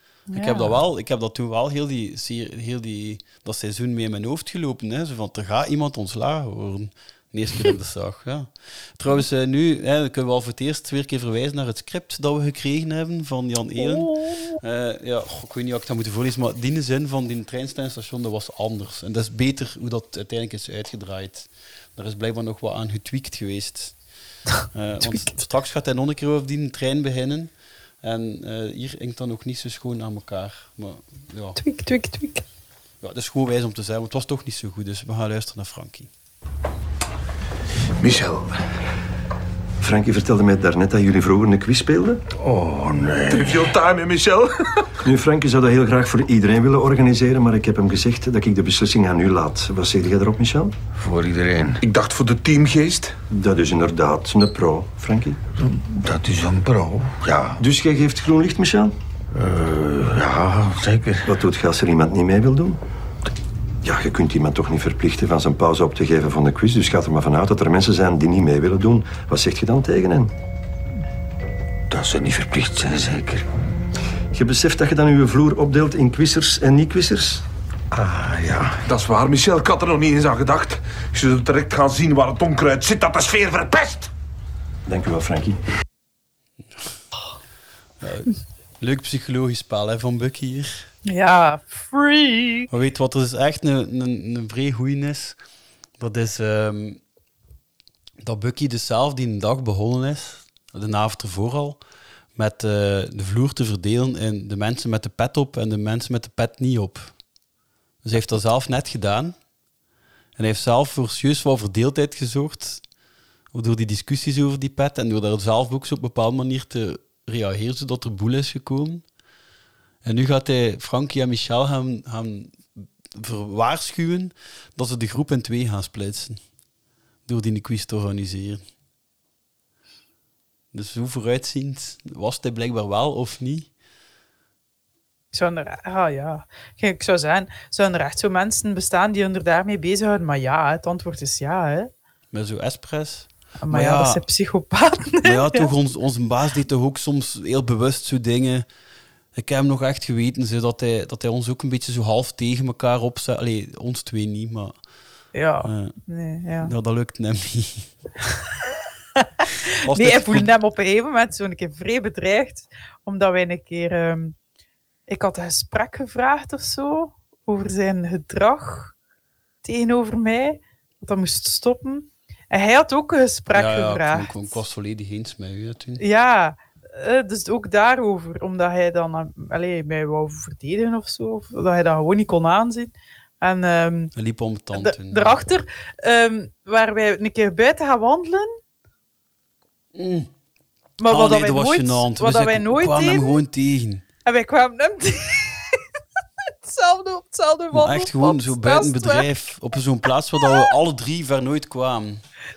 Ik heb dat wel, ik heb dat toen wel heel, die, heel die, dat seizoen mee in mijn hoofd gelopen. Hè. Zo van, er gaat iemand ontslagen worden. De eerste keer dat dat zag, ja. Trouwens, eh, nu hè, kunnen we al voor het eerst weer keer verwijzen naar het script dat we gekregen hebben van Jan Elen. Oh. Eh, ja, goh, ik weet niet of ik dat moet voorlezen, maar die zin van die treinstation, dat was anders. En dat is beter hoe dat uiteindelijk is uitgedraaid. Daar is blijkbaar nog wat aan getweakt geweest. Eh, want straks gaat hij nog een keer over die trein beginnen. En hier inkt dan ook niet zo schoon aan elkaar. Maar ja, Twik, twik, twik. ja, het is gewoon wijs om te zeggen, want het was toch niet zo goed. Dus we gaan luisteren naar Frankie. Michel. Frankie vertelde mij daarnet dat jullie vroeger een quiz speelden. Oh, nee. Trivial time, Michel? Nu, Frankie zou dat heel graag voor iedereen willen organiseren, maar ik heb hem gezegd dat ik de beslissing aan u laat. Wat zeg jij erop, Michel? Voor iedereen. Ik dacht voor de teamgeest. Dat is inderdaad een pro, Frankie. Dat is een pro. Ja, Dus jij geeft groen licht, Michel? eh, ja zeker. Wat doet je als er iemand niet mee wil doen? Ja, je kunt iemand toch niet verplichten van zijn pauze op te geven van de quiz. Dus ga er maar vanuit dat er mensen zijn die niet mee willen doen. Wat zeg je dan tegen hen? Dat ze niet verplicht zijn, zeker. Je beseft dat je dan je vloer opdeelt in quizers en niet-quizers? Ah, ja. Dat is waar, Michel. Ik had er nog niet eens aan gedacht. Je zult direct gaan zien waar het onkruid zit dat de sfeer verpest. Dank u wel, Frankie. Leuk psychologisch spel hè, van Bucky hier. Ja, free. Maar weet wat er dus echt een, een, een vrij is? Dat is ehm, dat Bucky dus zelf die een dag begonnen is, de avond ervoor al, met eh, de vloer te verdelen in de mensen met de pet op en de mensen met de pet niet op. Dus hij heeft dat zelf net gedaan. En hij heeft zelf voor serieus wel verdeeldheid gezorgd door die discussies over die pet en door daar zelf ook zo op een bepaalde manier te reageren, zodat er boel is gekomen. En nu gaat hij Frankie en Michel gaan, gaan verwaarschuwen dat ze de groep in twee gaan splitsen. Door die quiz te organiseren. Dus hoe vooruitziend was hij blijkbaar wel of niet? Zou er, ah ja, Kijk, ik zou zeggen, zouden er echt zo mensen bestaan die er daarmee bezighouden? Maar ja, het antwoord is ja, hè. Met zo'n Espres. Maar, Maar ja, ja. dat zijn psychopaten. Maar ja, toch, ons, onze baas deed toch ook soms heel bewust zo dingen. Ik heb hem nog echt geweten zo, dat, hij, dat hij ons ook een beetje zo half tegen elkaar opzet. Allee, ons twee niet, maar Ja, eh, nee, ja. ja, dat lukt hem niet. Nee, hij voelde hem op een gegeven moment zo een keer vrij bedreigd, omdat wij een keer... ehm, ik had een gesprek gevraagd of zo, over zijn gedrag tegenover mij, dat dat moest stoppen. En hij had ook een gesprek ja, ja, gevraagd. Ik, ik, ik was volledig eens met u toen. Ja, eh, dus ook daarover. Omdat hij dan eh, allee, mij wou verdedigen of zo. Of dat hij dat gewoon niet kon aanzien. En Hij liep om het tand da- toen. daarachter ehm, waar wij een keer buiten gaan wandelen. Mm. Maar Oh, wat nee, wij was nooit, gênant. wat wij nooit kwamen hem deden. gewoon tegen. En wij kwamen hem tegen. hetzelfde op hetzelfde echt gewoon zo buiten bedrijf. Op zo'n plaats waar dat we alle drie ver nooit kwamen.